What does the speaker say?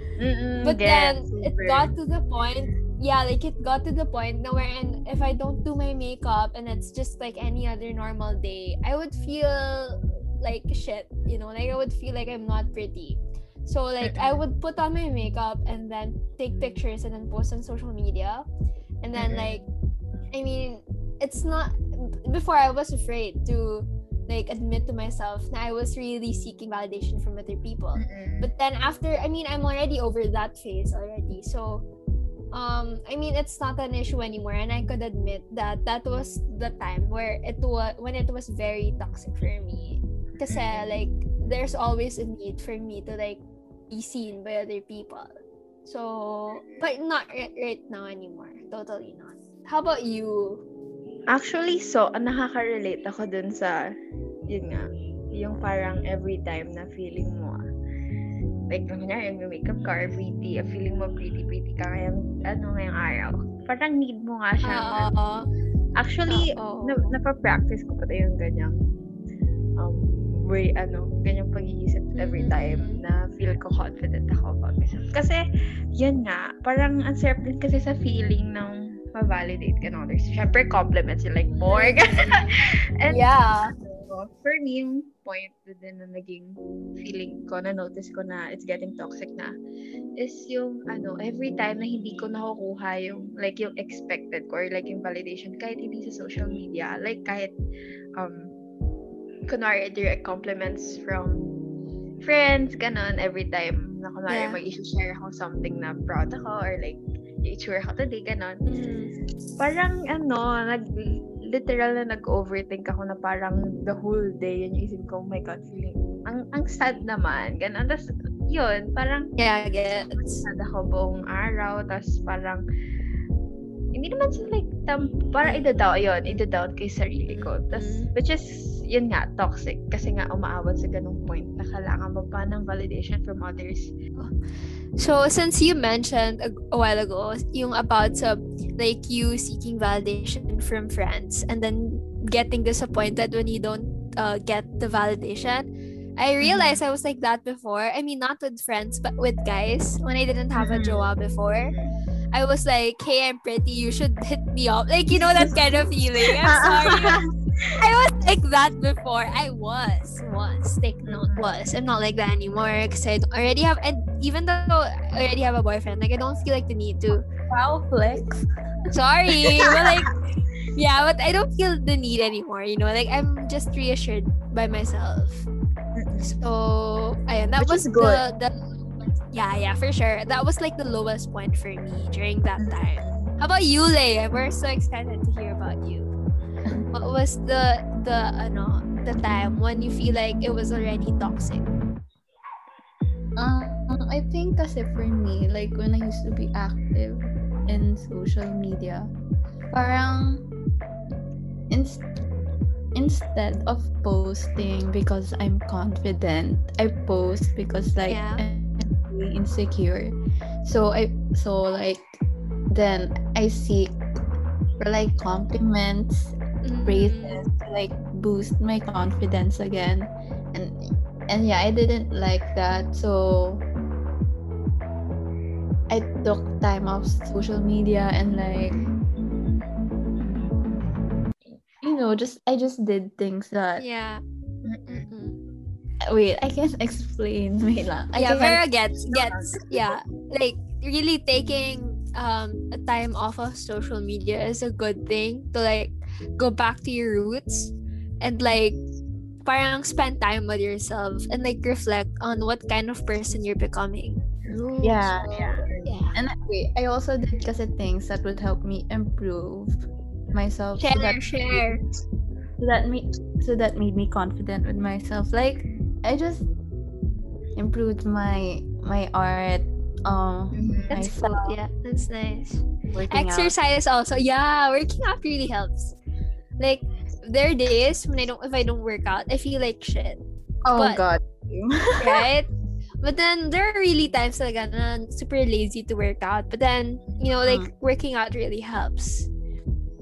Mm-mm, But yes, then it got to the point, yeah, like it got to the point now And if I don't do my makeup and it's just like any other normal day, I would feel like shit, you know, like I would feel like I'm not pretty. So like I would put on my makeup and then take pictures and then post on social media. And then like I mean, it's not before I was afraid to like admit to myself that I was really seeking validation from other people. Mm-mm. But then after I mean I'm already over that phase already. So um I mean it's not an issue anymore and I could admit that that was the time where it was when it was very toxic for me. Kasi Mhm. like there's always a need for me to like be seen by other people. So but not right, right now anymore. Totally not. How about you? Actually, so, ah, nakaka-relate ako dun sa, yun nga, yung parang every time na feeling mo, ah, like, kunyari, yung makeup ka or pretty, ah, feeling mo pretty, pretty ka ngayong, ano, ngayong araw. Parang need mo nga siya. Oo. Actually, Oo. na, napapractice ko pa yung ganyang, um, way, ano, ganyang pag-iisip every Mhm. time na feel ko confident ako myself. Kasi, yun nga, parang ang sarap din kasi sa feeling ng ma-validate ka ng others. Siyempre, compliments like more. And Yeah. so, for me, yung point din na naging feeling ko, na notice ko na it's getting toxic na, is yung, ano, every time na hindi ko nakukuha yung, like, yung expected ko, or like, yung validation, kahit hindi sa social media, like, kahit, um, kunwari, direct compliments from friends, ganon, every time na kunwari, Yeah. mag-share ako something na proud ako, or like, yung itsura ko today, ganon Mm. parang ano, nag literal na nag-overthink ako na parang the whole day, yun yung isip ko, oh my God, feeling, ang, ang sad naman, ganun. Tapos, yun, parang Yeah, gets. sad ako buong araw, tapos parang, hindi naman sa like, tam, parang ida-down, yun, ida-down kay sarili ko. Tapos, Mhm. which is, yun nga, toxic. Kasi nga, umaabot sa ganung point na kailangan mo pa ng validation from others. So since you mentioned a, a while ago yung about sa like you seeking validation from friends and then getting disappointed when you don't uh, get the validation, I realized I was like that before. I mean, not with friends, but with guys. When I didn't have a Mhm. jowa before, I was like, "Hey, I'm pretty. You should hit me up." Like you know that kind of feeling. I'm sorry. I was like that before. I was once. Take note, was. I'm not like that anymore because I already have, and even though I already have a boyfriend, like I don't feel like the need to. Wow, flex. Sorry, but like, yeah, but I don't feel the need anymore. You know, like I'm just reassured by myself. So, ayun, that Which was good. the the. Yeah, yeah, for sure. That was like the lowest point for me during that mm. time. How about you, Leia? We're so excited to hear about you. Was the the ano the time when you feel like it was already toxic? Um, I think kasi for me, like when I used to be active in social media, parang ins- instead of posting because I'm confident, I post because like Yeah. I'm really insecure. So I so like then I seek for like compliments, Mm. praises to like boost my confidence again and and yeah i didn't like that so i took time off social media and like you know just i just did things that Yeah. Mm-mm. wait i can't explain wait lang. I yeah, Vera gets gets yeah. Like really taking um a time off of social media is a good thing to like go back to your roots and like parang spend time with yourself and like reflect on what kind of person you're becoming. yeah So, yeah yeah. and I- wait i also did kasi things that would help me improve myself so Share, that share. so that me so that made me confident with myself like i just improved my my art um Mhm. That's myself cool. Yeah, that's nice. working out. Exercise also. Yeah, working out really helps. Like there are days when I don't if I don't work out, I feel like shit. oh but- god right? But then there are really times that I'm super lazy to work out. But then, you know, like mm. working out really helps.